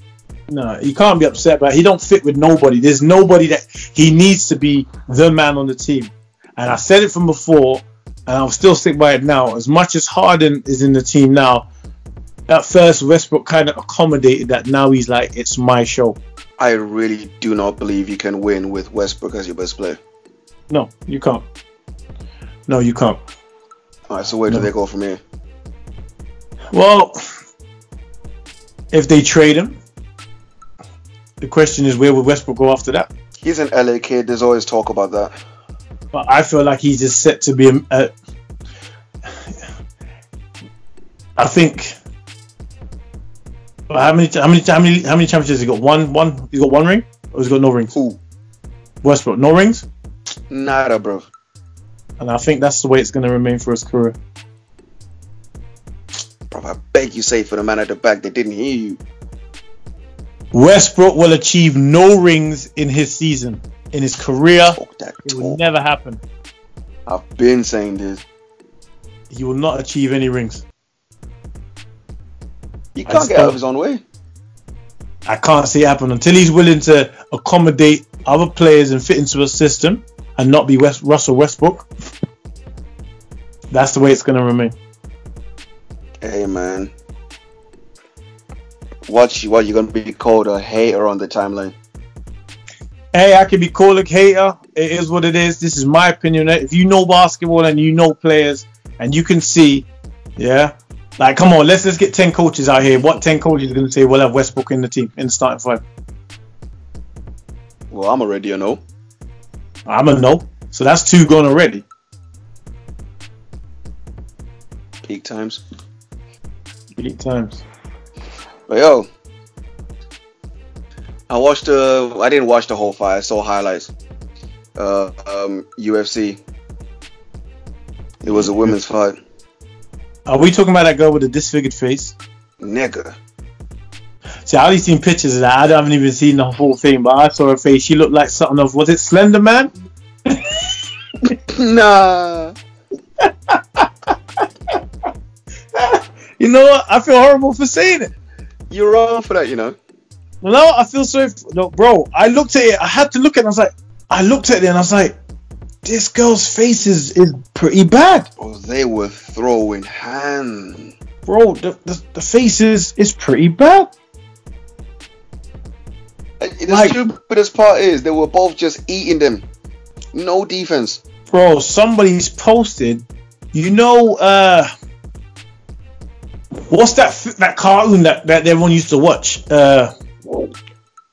No, he can't be upset, but he don't fit with nobody. There's nobody that he needs to be the man on the team. And I said it from before, and I'll still stick by it now. As much as Harden is in the team now, at first Westbrook kind of accommodated that. Now he's like, it's my show. I really do not believe you can win with Westbrook as your best player. No, you can't. No, you can't. All right, so where No. do they go from here? Well, if they trade him, the question is where would Westbrook go after that? He's an LA kid. There's always talk about that. But I feel like he's just set to be a. a I think. How many? How many? How many? How many championships he got? One. One. He's got one ring, or he's got no rings. Who? Westbrook, no rings, Nada, bro. and I think that's the way it's going to remain for his career. Bro, I beg you say for the man at the back that didn't hear you. Westbrook will achieve no rings in his season, in his career. It will never happen. I've been saying this. He will not achieve any rings. He can't get out of his own way. I can't see it happen until he's willing to accommodate other players and fit into a system and not be West, Russell Westbrook. That's the way it's going to remain. Hey man. Watch what you're gonna be called a hater on the timeline. Hey, I can be called a hater. It is what it is. This is my opinion. If you know basketball and you know players and you can see, yeah, like come on, let's let's get ten coaches out here. What ten coaches are going to say we'll have Westbrook in the team in the starting five? Well, I'm already a no. I'm a no. So that's two gone already. Peak times. Times. But yo, I watched the. I didn't watch the whole fight. I saw highlights. Uh, um, UFC. It was a women's fight. Are we talking about that girl with the disfigured face? Nigga. See, I only seen pictures of that. I haven't even seen the whole thing, but I saw her face. She looked like something of was it Slender Man? Nah. You know what? I feel horrible for saying it. You're wrong for that, you know. No, I feel sorry. For, no, bro, I looked at it. I had to look at it. And I was like, I looked at it and I was like, this girl's face is, is pretty bad, Oh, they were throwing hands. bro. The, the, the face is is pretty bad. The Like- stupidest part is they were both just eating them. No defense. bro, somebody's posted. You know, uh, what's that that cartoon that, that everyone used to watch? Uh,